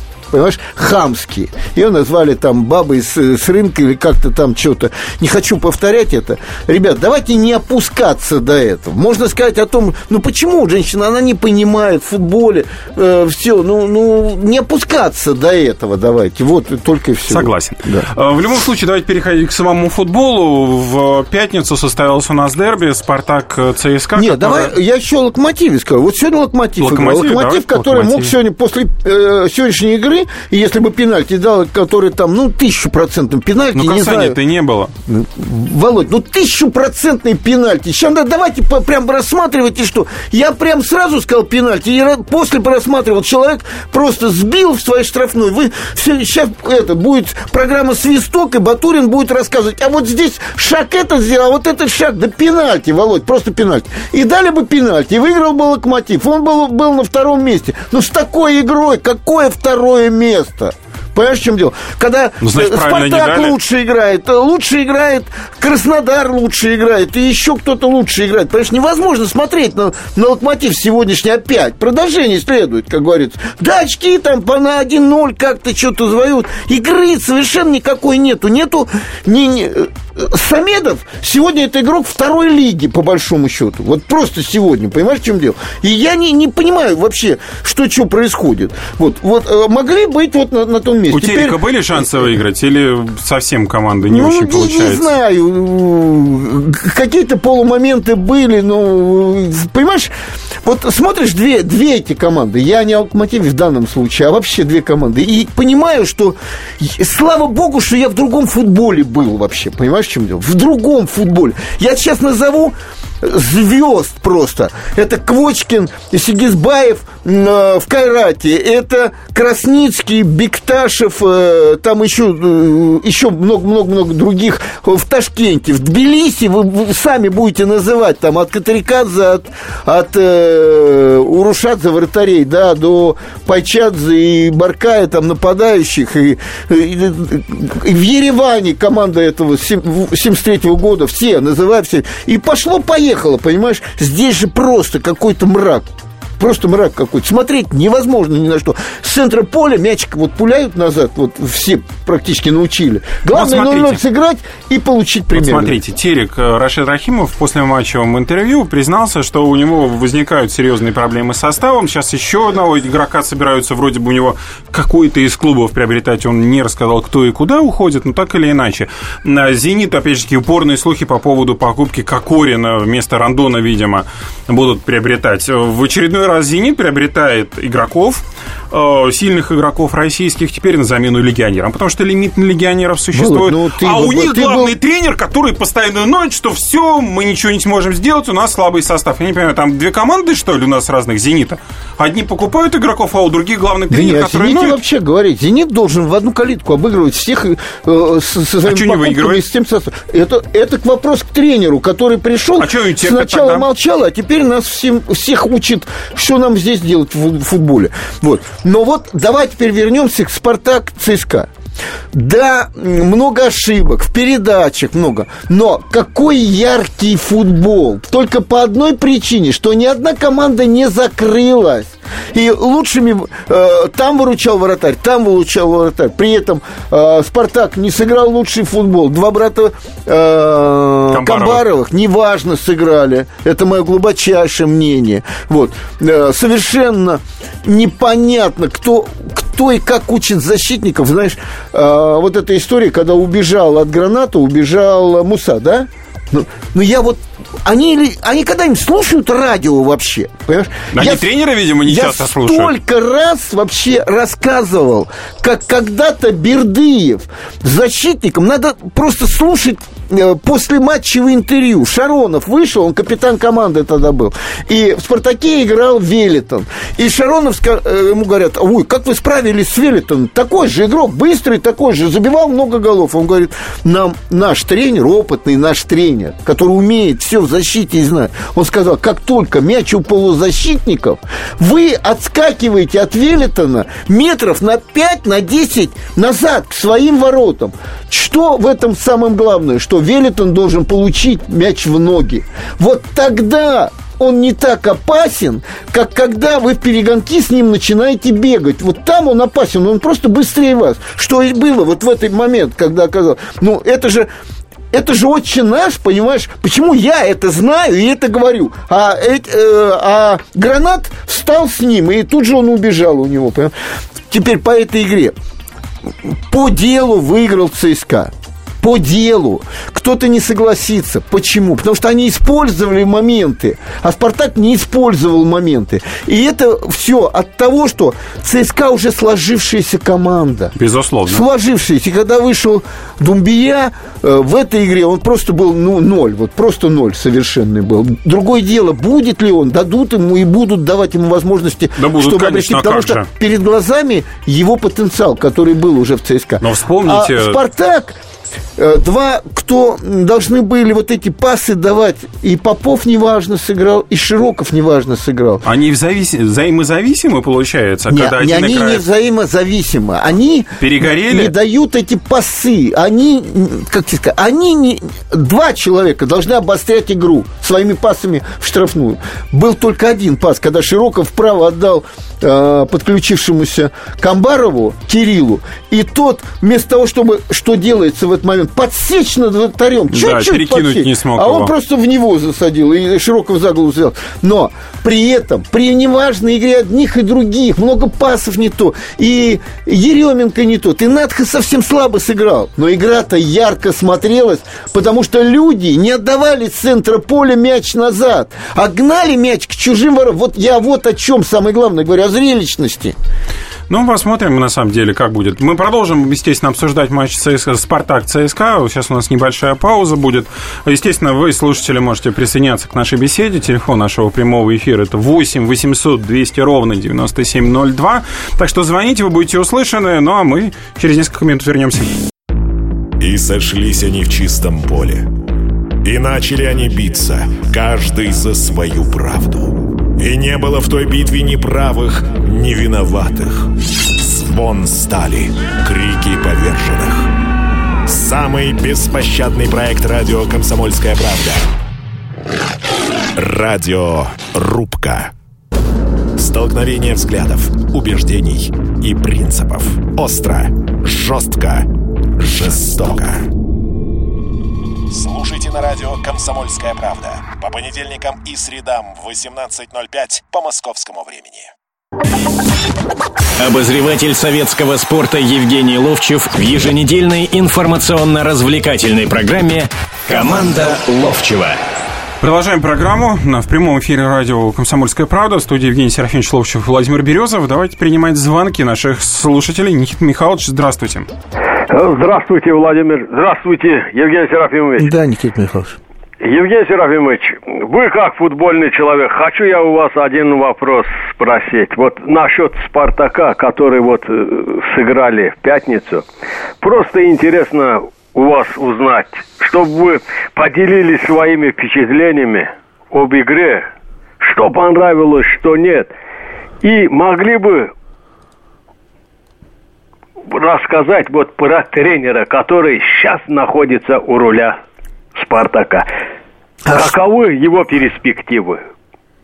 Понимаешь, хамски. Ее назвали там бабой с, с рынка или как-то там что-то. Не хочу повторять это. Ребят, давайте не опускаться до этого. Можно сказать о том, ну почему женщина, она не понимает в футболе, все, ну, ну не опускаться до этого давайте. Вот только и все. Согласен. Да. Э, В любом случае, давайте переходить к самому футболу. В пятницу состоялось у нас дерби Спартак э, ЦСКА. Нет, которое- давай, я еще о Локомотиве скажу. Вот сегодня Локомотив, Локомотив, играл. давай, Локомотив, который мог Локомотив. сегодня после э, сегодняшней игры, и если бы пенальти дал, который там, ну, тысячу процентов пенальти, Ну, не знаю. касания-то не было. Володь, ну тысячупроцентный пенальти. Сейчас да, давайте по- прям рассматривайте, что я прям сразу сказал пенальти, и после просматривал, человек просто сбил в своей штрафной. Вы сейчас это будет программа свисток, и Батурин будет рассказывать, а вот здесь шаг этот сделал, а вот этот шаг, да пенальти, Володь, просто пенальти. И дали бы пенальти, и выиграл бы Локомотив. Он был, был на втором месте. Ну с такой игрой, какое второе место? Понимаешь, в чем дело? Когда Ну, значит, э, Спартак лучше играет, э, лучше играет Краснодар лучше играет, и еще кто-то лучше играет. Понимаешь, невозможно смотреть на, на локомотив сегодняшний опять. Продолжение следует, как говорится. Да, очки там по на 1-0 как-то что-то завоюют. Игры совершенно никакой нету. Нету ни, ни- э, Самедов сегодня это игрок второй лиги, по большому счету. Вот просто сегодня, понимаешь, в чем дело? И я не, не понимаю вообще, что что происходит. Вот, вот могли быть вот на, на том месте. У Терека Теперь- были шансы выиграть или совсем команда не ну, очень получается? не знаю. Какие-то полумоменты были, но, понимаешь, вот смотришь две, две эти команды, я не о локомотиве в данном случае, а вообще две команды, и понимаю, что слава богу, что я в другом футболе был вообще, понимаешь, в чем дело? В другом футболе. Я сейчас назову звезд просто. Это Квочкин, Сигизбаев э, в Кайрате, это Красницкий, Бекташев, э, там еще, э, еще много-много-много других в Ташкенте, в Тбилиси вы, сами будете называть там от Катарикадзе, от, от э, Урушадзе, вратарей, да, до Пайчадзе и Баркая, там нападающих, и, и- и в Ереване команда этого 73 года, все, называй все, и пошло-поехало, понимаешь, здесь же просто какой-то мрак. Просто мрак какой-то. Смотреть невозможно ни на что. С центра поля мячик вот пуляют назад, вот все практически научили. Главное Вот 0-0 смотрите. сыграть и получить Вот пример. смотрите, Терек э, Рашид Рахимов после матчевом интервью признался, что у него возникают серьезные проблемы с составом. Сейчас еще одного игрока собираются вроде бы у него какой-то из клубов приобретать. Он не рассказал, кто и куда уходит, но так или иначе. На «Зенит», опять же, упорные слухи по поводу покупки Кокорина вместо Рандона, видимо, будут приобретать. В очередной раз «Зенит» приобретает игроков, э, сильных игроков российских, теперь на замену легионерам, потому что лимит на легионеров существует. ну ты а у них ты главный был- тренер, который постоянно ноет, что все, мы ничего не сможем сделать, у нас слабый состав. Я не понимаю, там две команды, что ли, у нас разных «Зенита»? Одни покупают игроков, а у других главный Да тренер, нет, о который «Зените» ноет. вообще говорить. «Зенит» должен в одну калитку обыгрывать всех э, со, со своими А чё не покупками выигрывает? с тем составом. Это, это вопрос к тренеру, который пришел, А сначала тогда? молчал, а теперь нас всем, всех учит, что нам здесь делать в футболе. Вот. Но вот давай теперь вернемся к «Спартак» ЦСКА. Да, много ошибок, в передачах много. Но какой яркий футбол. Только по одной причине, что ни одна команда не закрылась. И лучшими э, там выручал вратарь, там выручал вратарь. При этом э, Спартак не сыграл лучший футбол. Два брата э, Камбаровых. Камбаровых неважно сыграли. Это мое глубочайшее мнение. Вот. Э, совершенно непонятно, кто, кто и как учит защитников. Знаешь, э, вот эта история, когда убежал от граната, убежал Муса, да? Ну, ну я вот... Они, они когда-нибудь слушают радио вообще? Понимаешь? Они Я- тренеры, видимо, не я часто слушают. столько раз вообще рассказывал, как когда-то Бердыев защитником, надо просто слушать э, после матчевое интервью. Шаронов вышел, он капитан команды тогда был, и в «Спартаке» играл Велитон. И Шаронов э, ему говорят, ой, как вы справились с Велитоном? Такой же игрок, быстрый такой же, забивал много голов. Он говорит, нам наш тренер, опытный наш тренер, который умеет все в защите и знает, он сказал, как только мяч у полузащитников, вы отскакиваете от Велитона метров на 5, на 10 назад к своим воротам. Что в этом самом главное? Что Велитон должен получить мяч в ноги. Вот тогда он не так опасен, как когда вы в перегонки с ним начинаете бегать. Вот там он опасен, он просто быстрее вас. Что и было вот в этот момент, когда оказалось. Ну, это же это же отче наш, понимаешь? Почему я это знаю и это говорю? А, эт- э, а гранат встал с ним, и тут же он убежал у него. понимаешь? Теперь по этой игре. По делу выиграл ЦСКА. По делу. Кто-то не согласится. Почему? Потому что они использовали моменты, а Спартак не использовал моменты. И это все от того, что ЦСКА уже сложившаяся команда Безусловно. сложившийся. И когда вышел Думбия, э, в этой игре он просто был ну, ноль, вот просто ноль совершенный был. Другое дело, будет ли он, дадут ему и будут давать ему возможности, Да будут, чтобы конечно, обрести, а потому как что же? перед глазами его потенциал, который был уже в ЦСКА. Но вспомните- А Спартак два, кто должны были вот эти пасы давать, и Попов неважно сыграл, и Широков неважно сыграл. Они взавис... взаимозависимы, получается? Нет, когда не, они играет... не взаимозависимы. Они Перегорели? не дают эти пасы. Они, как тебе сказать, они не... Два человека должны обострять игру своими пасами в штрафную. Был только один пас, когда Широков вправо отдал э, подключившемуся Камбарову, Кириллу, и тот вместо того, чтобы, что делается в этот момент, подсечь вратарем, Да, чуть-чуть перекинуть подсечь, не смог а его. он просто в него засадил и Широков за голову взял. Но при этом, при неважной игре одних и других, много пасов не то, и Еременко не тот, и Надха совсем слабо сыграл. Но игра-то ярко смотрелась, потому что люди не отдавали с центра поля мяч назад, а гнали мяч к чужим воротам. Вот я вот о чем самое главное говорю, о зрелищности. Ну, посмотрим, на самом деле, как будет. Мы продолжим, естественно, обсуждать матч ЦСКА, «Спартак-ЦСКА». Сейчас у нас небольшая пауза будет. Естественно, вы, слушатели, можете присоединяться к нашей беседе. Телефон нашего прямого эфира – это 8 800 200 ровно 9702. Так что звоните, вы будете услышаны. Ну, а мы через несколько минут вернемся. И сошлись они в чистом поле. И начали они биться, каждый за свою правду. И не было в той битве ни правых, ни виноватых. Звон стали, крики поверженных. Самый беспощадный проект радио «Комсомольская правда». Радио «Рубка». Столкновение взглядов, убеждений и принципов. Остро, жестко, жестоко. Слушайте на радио «Комсомольская правда» по понедельникам и средам в 18.05 по московскому времени. Обозреватель советского спорта Евгений Ловчев в еженедельной информационно-развлекательной программе «Команда Ловчева». Продолжаем программу на, в прямом эфире радио «Комсомольская правда». В студии Евгений Серафимович Ловчев и Владимир Березов. Давайте принимать звонки наших слушателей. Никита Михайлович, здравствуйте. Здравствуйте, Владимир. Здравствуйте, Евгений Серафимович. Да, Никита Михайлович. Евгений Серафимович, вы как футбольный человек, хочу я у вас один вопрос спросить. Вот насчет «Спартака», который вот э, сыграли в пятницу. Просто интересно у вас узнать, чтобы вы поделились своими впечатлениями об игре, что понравилось, что нет. И могли бы рассказать вот про тренера, который сейчас находится у руля Спартака. Каковы его перспективы?